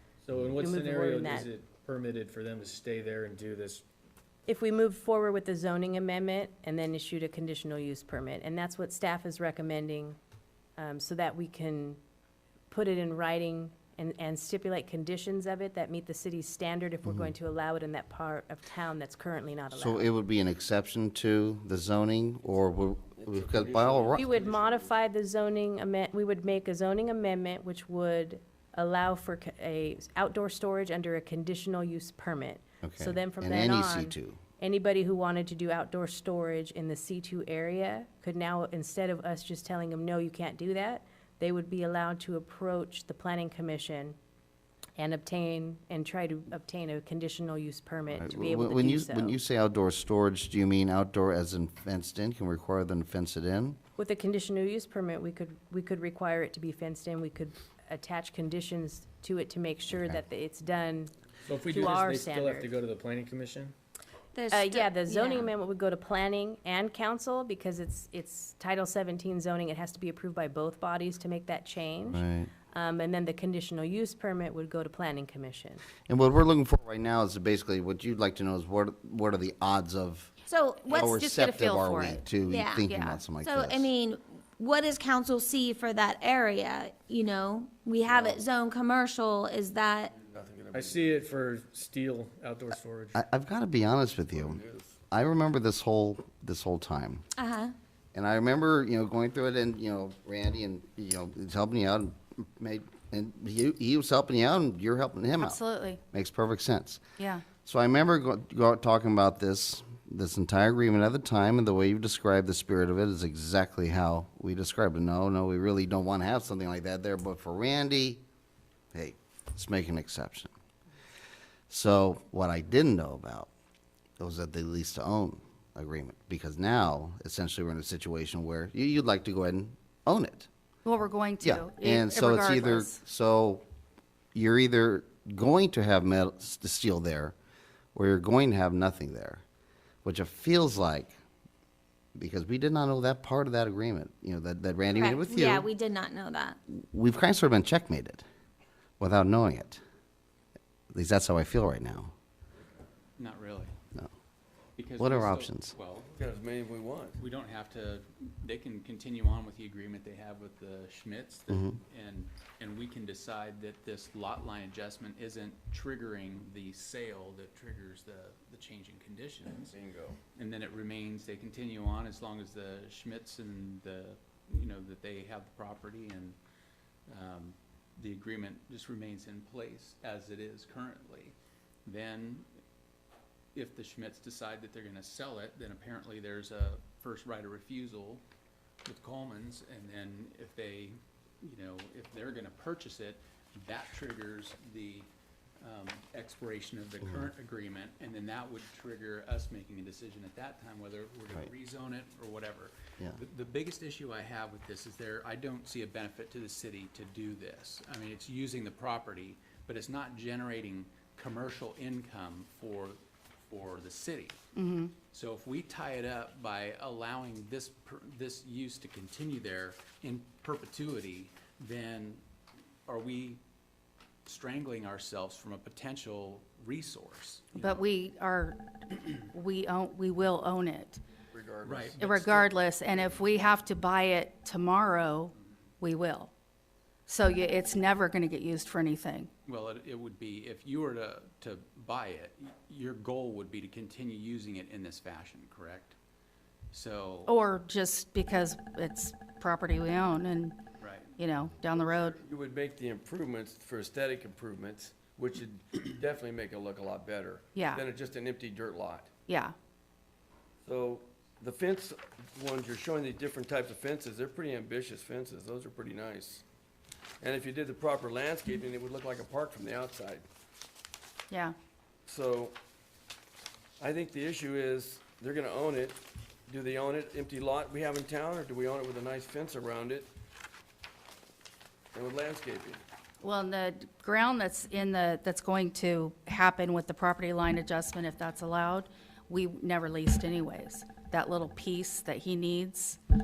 So in what You move the word scenario in is that. it permitted for them to stay there and do this? If we move forward with the zoning amendment and then issued a conditional use permit, and that's what staff is recommending, um, so that we can put it in writing and, and stipulate conditions of it that meet the city's standard if we're going to allow it in that part of town that's currently not Mm-hmm. So allowed. it would be an exception to the zoning, or we, because by all We right, would modify the zoning amend, we would make a zoning amendment which would allow for co- a outdoor storage under a conditional use permit. okay. So then from in then any on, C2. anybody who wanted to do outdoor storage in the C2 area could now, instead of us just telling them, no, you can't do that, they would be allowed to approach the planning commission and obtain, and try to obtain a conditional use permit to be able When to when do you, so. when you say outdoor storage, do you mean outdoor as in fenced in? Can we require them to fence it in? With a conditional use permit, we could, we could require it to be fenced in, we could attach conditions to it to make sure Okay. that it's done. So if we To do this, our they still have to standard. go to the planning commission? There's Uh, sti- yeah, the zoning yeah. amendment would go to planning and council because it's, it's Title seventeen zoning, it has to be approved by both bodies to make that change. Right. Um, and then the conditional use permit would go to planning commission. And what we're looking for right now is basically, what you'd like to know is what, what are the odds of, So how let's just get a receptive feel are for we it. to Yeah. thinking Yeah. about something like So, this? I mean, what does council see for that area? You know, we have it zoned commercial, is that, I see it for steel outdoor storage. I, I've got to be honest with you. I remember this whole, this whole time. uh-huh, And I remember, you know, going through it and, you know, Randy and, you know, he's helping you out and made, and he, he was helping you out and you're helping him out. Absolutely, Makes perfect sense. yeah. So I remember go, go, talking about this, this entire agreement at the time and the way you've described the spirit of it is exactly how we described it. No, no, we really don't want to have something like that there, but for Randy, hey, let's make an exception. So what I didn't know about was that the lease to own agreement, because now essentially we're in a situation where you, you'd like to go ahead and own it. Well, we're going to. Yeah, e, i- and so it's either, regardless. so you're either going to have metal, s- steel there, or you're going to have nothing there, which it feels like, because we did not know that part of that agreement, you know, that, that Randy made correct? with you. Yeah, we did not know that. We've kind of sort of been checkmated without knowing it. At least that's how I feel right now. Not really. No. Because What we are still- options? Well, Got as many as we want. we don't have to, they can continue on with the agreement they have with the Schmitz. that- Mm-hmm. And, and we can decide that this lot line adjustment isn't triggering the sale that triggers the, the change in conditions. Bingo. And then it remains, they continue on as long as the Schmitz and the, you know, that they have the property and, um, the agreement just remains in place as it is currently. Then, if the Schmitz decide that they're gonna sell it, then apparently there's a first right of refusal with Coleman's, and then if they, you know, if they're gonna purchase it, that triggers the, um, expiration of the Mm-hmm. current agreement, and then that would trigger us making a decision at that time whether we're gonna Right. rezone it or whatever. Yeah. The- The biggest issue I have with this is there, I don't see a benefit to the city to do this. I mean, it's using the property, but it's not generating commercial income for, for the city. So if we tie it up by allowing this, per- this use to continue there in perpetuity, then are we strangling ourselves from a potential resource? But we are, we own, we will own it Right. regardless, and if we have to buy it tomorrow, we will. So you- it's never going to get used for anything. Well, it, it would be, if you were to, to buy it, y- your goal would be to continue using it in this fashion, correct? So, Or just because it's property we own and, right, you know, down the road. You would make the improvements for aesthetic improvements, which would definitely make it look a lot better. Yeah. Than it's just an empty dirt lot. Yeah, So the fence ones, you're showing the different types of fences, they're pretty ambitious fences, those are pretty nice. And if you did the proper landscaping, it would look like a park from the outside. yeah. So I think the issue is, they're gonna own it. Do they own it, empty lot we have in town, or do we own it with a nice fence around it? And with landscaping? Well, and the ground that's in the, that's going to happen with the property line adjustment, if that's allowed, we never leased anyways. That little piece that he needs,